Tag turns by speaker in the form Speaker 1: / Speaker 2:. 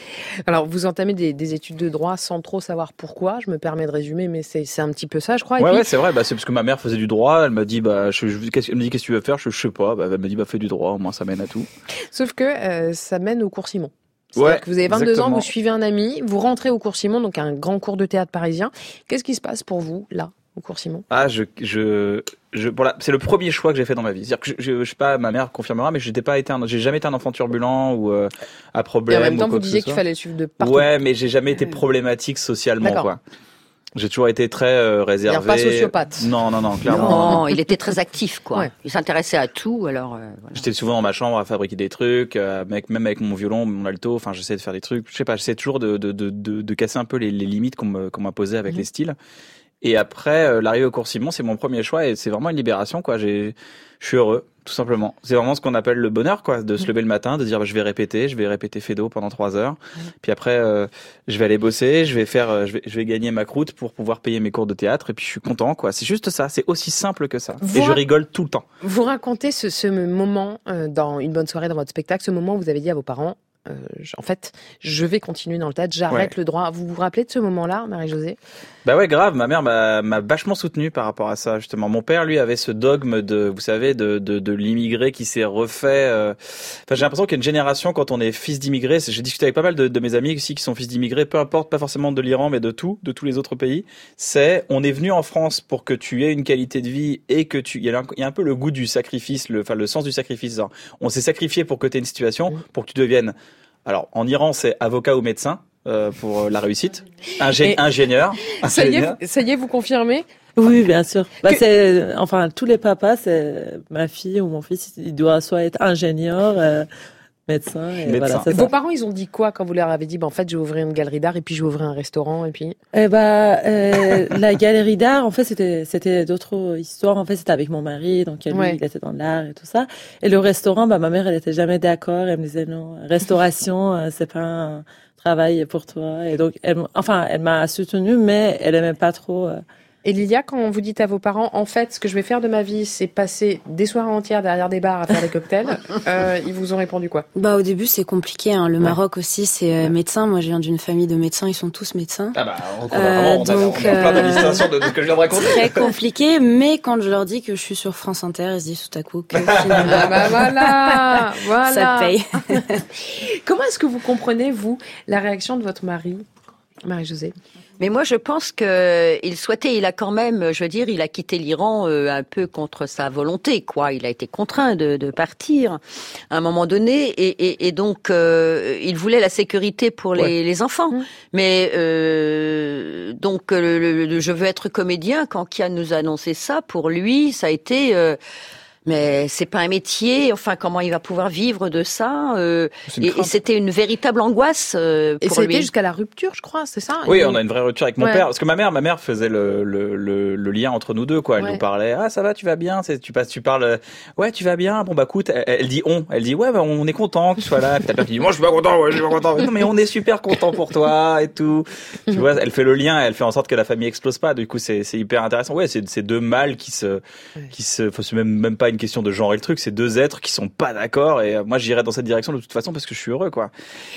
Speaker 1: Alors, vous entamez des, études de droit sans trop savoir pourquoi. Je me permets de résumer, mais c'est un petit peu ça, je crois.
Speaker 2: ouais, ouais c'est vrai. Bah, c'est parce que ma mère faisait du droit. Elle m'a dit, bah, je, me dit, qu'est-ce que tu veux faire? Je, je sais pas. Bah, elle m'a dit, bah, fais du droit. Au moins, ça mène à tout.
Speaker 1: Sauf que euh, ça mène au cours Simon. Ouais, que vous avez 22 ans, vous suivez un ami, vous rentrez au cours Simon, donc un grand cours de théâtre parisien. Qu'est-ce qui se passe pour vous là au cours Simon
Speaker 2: Ah, je, je, je voilà, c'est le premier choix que j'ai fait dans ma vie. C'est-à-dire que je, je, sais pas, ma mère confirmera, mais j'étais pas été, j'ai jamais été un enfant turbulent ou euh, à problème.
Speaker 1: Et en même temps, vous disiez qu'il fallait suivre de partout.
Speaker 2: Ouais, mais j'ai jamais été problématique socialement, quoi. J'ai toujours été très euh, réservé.
Speaker 1: pas sociopathe.
Speaker 2: Non, non, non, clairement.
Speaker 3: Non, il était très actif, quoi. Il s'intéressait à tout, alors. Euh,
Speaker 2: J'étais souvent dans ma chambre à fabriquer des trucs, euh, même avec mon violon, mon alto. Enfin, j'essaie de faire des trucs. Je sais pas, j'essaie toujours de, de, de, de, casser un peu les, les limites qu'on m'a posées avec mhm. les styles. Et après, euh, l'arrivée au cours Simon, c'est mon premier choix et c'est vraiment une libération, quoi. J'ai, je suis heureux, tout simplement. C'est vraiment ce qu'on appelle le bonheur, quoi, de se lever le matin, de dire bah, je vais répéter, je vais répéter Fedo pendant trois heures, puis après euh, je vais aller bosser, je vais faire, euh, je vais, je vais gagner ma croûte pour pouvoir payer mes cours de théâtre et puis je suis content, quoi. C'est juste ça, c'est aussi simple que ça. et je rigole tout le temps.
Speaker 1: Vous racontez ce, ce moment dans une bonne soirée dans votre spectacle, ce moment où vous avez dit à vos parents euh, en fait, je vais continuer dans le théâtre, j'arrête le droit. Vous vous rappelez de ce moment-là, Marie-Josée?
Speaker 2: Bah ouais, grave. Ma mère m'a vachement soutenu par rapport à ça, justement. Mon père, lui, avait ce dogme de, vous savez, de, de, de l'immigré qui s'est refait. Euh, enfin, j'ai l'impression qu'il y a une génération, quand on est fils d'immigré, j'ai discuté avec pas mal de, de mes amis aussi qui sont fils d'immigrés, peu importe, pas forcément de l'Iran, mais de tout, de tous les autres pays. C'est, on est venu en France pour que tu aies une qualité de vie et que tu, il y a un, il y a un peu le goût du sacrifice, le, enfin, le sens du sacrifice. On s'est sacrifié pour que tu aies une situation, pour que tu deviennes alors, en Iran, c'est avocat ou médecin euh, pour euh, la réussite. ingénieur.
Speaker 1: Ça y, est, ça y est, vous confirmez?
Speaker 4: Oui, bien sûr. Bah, enfin, tous les papas, c'est ma fille ou mon fils, il doit soit être ingénieur, euh, médecin. Et Voilà,
Speaker 1: Vos parents, ils ont dit quoi quand vous leur avez dit, bah, en fait, je vais ouvrir une galerie d'art et puis je vais ouvrir un restaurant et puis.
Speaker 4: Eh bah, euh, la galerie d'art, en fait, c'était c'était d'autres histoires. En fait, c'était avec mon mari, donc lui, il était dans l'art et tout ça. Et le restaurant, bah, ma mère, elle était jamais d'accord. Elle me disait non, restauration, euh, c'est pas un travail pour toi. Et donc, elle, enfin, elle m'a soutenue, mais elle aimait pas trop. Euh,
Speaker 1: et Lilia, quand vous dites à vos parents, en fait, ce que je vais faire de ma vie, c'est passer des soirées entières derrière des bars à faire des cocktails, euh, ils vous ont répondu quoi?
Speaker 5: Bah au début c'est compliqué. Hein. Le Maroc aussi c'est euh, médecin. Moi je viens d'une famille de médecins, ils sont tous médecins.
Speaker 2: Ah bah on, euh, on, donc, a, on a plein de ce que je viens de raconter.
Speaker 5: Très compliqué, mais quand je leur dis que je suis sur France Inter, ils se disent tout à coup que
Speaker 1: ah bah voilà, voilà,
Speaker 5: ça paye.
Speaker 1: Comment est-ce que vous comprenez vous la réaction de votre mari, Marie-Josée?
Speaker 3: Mais moi, je pense qu'il souhaitait, il a quand même, je veux dire, il a quitté l'Iran euh, un peu contre sa volonté, quoi. Il a été contraint de, de partir à un moment donné, et, et, et donc euh, il voulait la sécurité pour les, les enfants. Mmh. Mais euh, donc, le, je veux être comédien. Quand Kian nous a annoncé ça, pour lui, ça a été euh, mais c'est pas un métier. Enfin, comment il va pouvoir vivre de ça euh, Et, c'était une véritable angoisse euh,
Speaker 1: pour et ça a été jusqu'à la rupture, je crois, c'est ça?
Speaker 2: Oui, on a une vraie rupture avec mon père, parce que ma mère, ma mère faisait le, le, le, lien entre nous deux, quoi. Elle nous parlait, ah ça va, tu vas bien, tu passes, tu parles, ouais, tu vas bien? Bon bah écoute, elle, dit on, elle dit ouais, bah, on est content que tu sois là. Puis t'as dit moi je suis pas content, ouais, je suis pas content. non mais on est super content pour toi et tout. tu vois, elle fait le lien, elle fait en sorte que la famille explose pas. Du coup, c'est hyper intéressant. Ouais, c'est deux mâles qui se, qui se, faut même même pas une question de genre et le truc. C'est deux êtres qui sont pas d'accord et euh, moi j'irai dans cette direction de toute façon parce que je suis heureux quoi.